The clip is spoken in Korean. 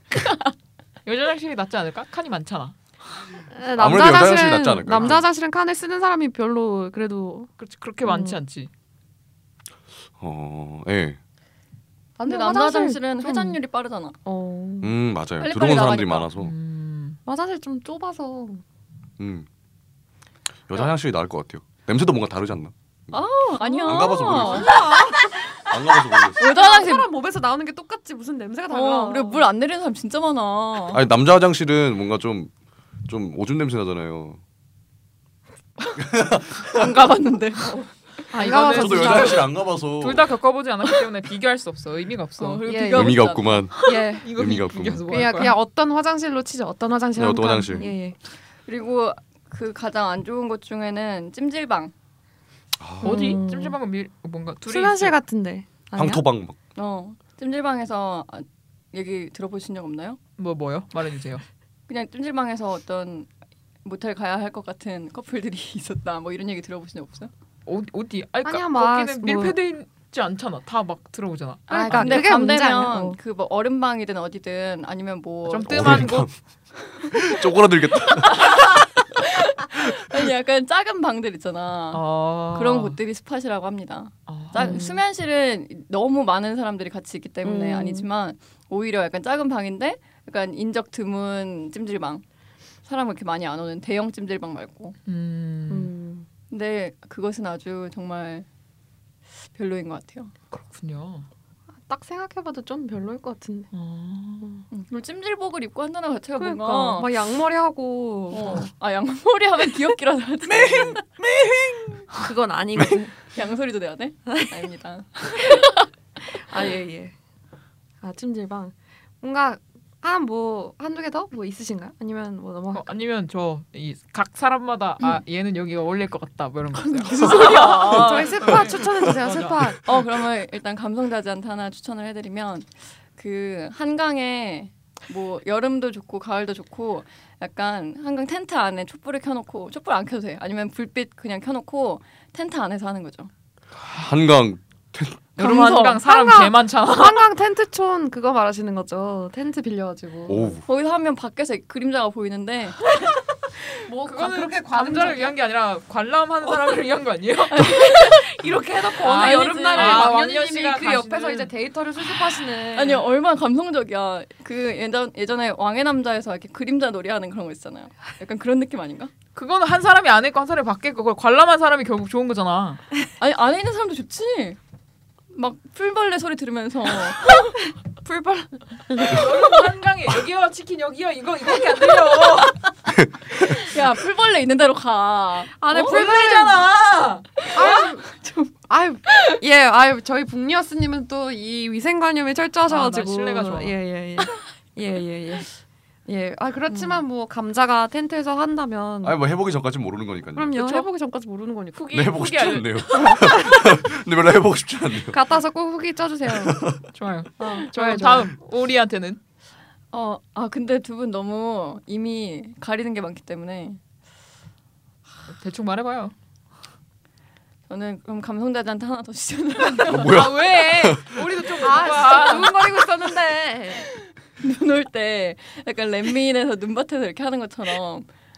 여자 장실이 낫지 않을까? 칸이 많잖아. 에, 네, 아무래도 남자 여자 화장실이 화장실은 낫지 않을까요? 남자 화장실은 칸을 쓰는 사람이 별로 그래도 그렇지 그렇게 음. 많지 않지. 어, 예, 근데 남자 화장실은 회전율이 빠르잖아. 어 음 맞아요. 빨리빨리 들어온 사람들이 나가니까. 많아서 음. 화장실 좀 좁아서 음. 여자 화장실이 나을 것 같아요. 냄새도 뭔가 다르지 않나? 어, 아니야. 안 가봐서 모르겠어. 안 가봐서 모르겠어. 여자 화장실 사람 몸에서 나오는 게 똑같지 무슨 냄새가 달라? 어, 그래 물안 내리는 사람 진짜 많아. 아니 남자 화장실은 뭔가 좀 좀 오줌 냄새 나잖아요. 안 가봤는데. 아 내가 이거는 봐서 저도 진짜. 여자 화장실 안 가봐서 둘 다 겪어보지 않았기 때문에 비교할 수 없어. 의미가 없어. 어, 그리고 예, 비교하고 의미가 있잖아. 없구만. 예. 의미가 이거 의미가 없구만. 비교해서 뭐할 그냥 거야? 그냥 어떤 화장실로 치죠. 어떤 화장실 네, 한 어떤 칸. 화장실. 예, 예. 그리고 그 가장 안 좋은 것 중에는 찜질방. 아, 어디? 음. 찜질방은 밀 뭔가 둘이 수면실 있어요. 같은데. 아니야? 황토방 막 어, 찜질방에서 아, 얘기 들어보신 적 없나요? 뭐 뭐요? 말해주세요. 그냥 찜질방에서 어떤 모텔 가야 할 것 같은 커플들이 있었다. 뭐 이런 얘기 들어보신 적 없어요? 어디 어디? 아, 그러니까 아니야, 막 거기는 뭐- 밀폐돼 있지 않잖아. 다 막 들어오잖아. 아, 그러니까 근데 그게 밤 문제 아니야. 되면 어. 그뭐 얼음방이든 어디든 아니면 뭐 좀 뜸한 어른밤. 곳. 쪼그라들겠다. 아니, 약간 작은 방들 있잖아. 아... 그런 곳들이 스팟이라고 합니다. 아... 짜- 음. 수면실은 너무 많은 사람들이 같이 있기 때문에 음. 아니지만 오히려 약간 작은 방인데 약간 인적 드문 찜질방. 사람 그렇게 많이 안 오는 대형 찜질방 말고. 음... 음. 근데 그것은 아주 정말 별로인 것 같아요. 그렇군요. 딱 생각해봐도 좀 별로일 것 같은데. 아... 음, 그리고 찜질복을 입고 한다는 것 자체가 그러니까 뭔가 막 양머리 하고 어, 아 양머리 하면 귀엽기라도 하지. 그건 아니고. 양소리도 내야 돼? 아닙니다. 아예 예. 아 찜질방. 뭔가 한뭐 한두 개 더 뭐 있으신가요? 아니면 뭐 넘어? 어, 아니면 저 이 각 사람마다 아 얘는 여기가 어울릴 것 같다 뭐 이런 거 있어요. 아. 저희 스팟 추천해 주세요. 스팟. 어 그러면 일단 감성 자지한테 하나 추천을 해드리면 그 한강에 뭐 여름도 좋고 가을도 좋고 약간 한강 텐트 안에 촛불을 켜놓고 촛불 안 켜도 돼 아니면 불빛 그냥 켜놓고 텐트 안에서 하는 거죠. 한강 여름 강서, 한강 사람 한강. 개 많잖아. 한강 텐트촌 그거 말하시는 거죠. 텐트 빌려가지고. 오우 거기서 하면 밖에서 그림자가 보이는데 뭐 과- 그렇게 관자를 위한 게 아니라 관람하는 사람을 위한 거 아니에요? 이렇게 해놓고 아, 어느 아니지. 여름날에 아, 왕년 왕년님이 씨가 그 옆에서 가시는. 이제 데이터를 수집하시는. 아니 얼마나 감성적이야. 그 예전 예전에 왕의 남자에서 이렇게 그림자 놀이하는 그런 거 있잖아요. 약간 그런 느낌 아닌가? 그건 한 사람이 안에 있고 한 사람이 밖에 있고 그걸 관람한 사람이 결국 좋은 거잖아. 아니 안에 있는 사람도 좋지. 막 풀벌레 소리 들으면서 풀벌 여기 한강에 여기요 치킨 여기요 이거 이거밖에 안 들려. 야 풀벌레 있는 대로 가. 안에 어? 불만이잖아. 네, 아유 아유 예 아유 저희 북리어스님은 또 이 위생관념에 철저하셔가지고 아, 나 신뢰가 좋아. 예예예 예예예 예. 아 음. 그렇지만 뭐 감자가 텐트에서 한다면 아니 뭐 해보기 전까지 모르는 거니까요. 그럼요 그쵸? 해보기 전까지 모르는 거니까 후기 네, 해보고 후기 싶지 알 않네요. 근데 별로 해보고 싶지 않네요. 갖다서 꼭 후기 짜주세요 좋아요. 어, 좋아요. 다음 우리한테는 어, 아 근데 두 분 너무 이미 가리는 게 많기 때문에 대충 말해봐요. 저는 그럼 감성자한테 하나 더 주잖아. 아, 뭐야? 아 왜? 우리도 좀 아 진짜 아, 두근거리고 있었는데 눈올 때 약간 렛미인에서 눈밭에서 이렇게 하는 것처럼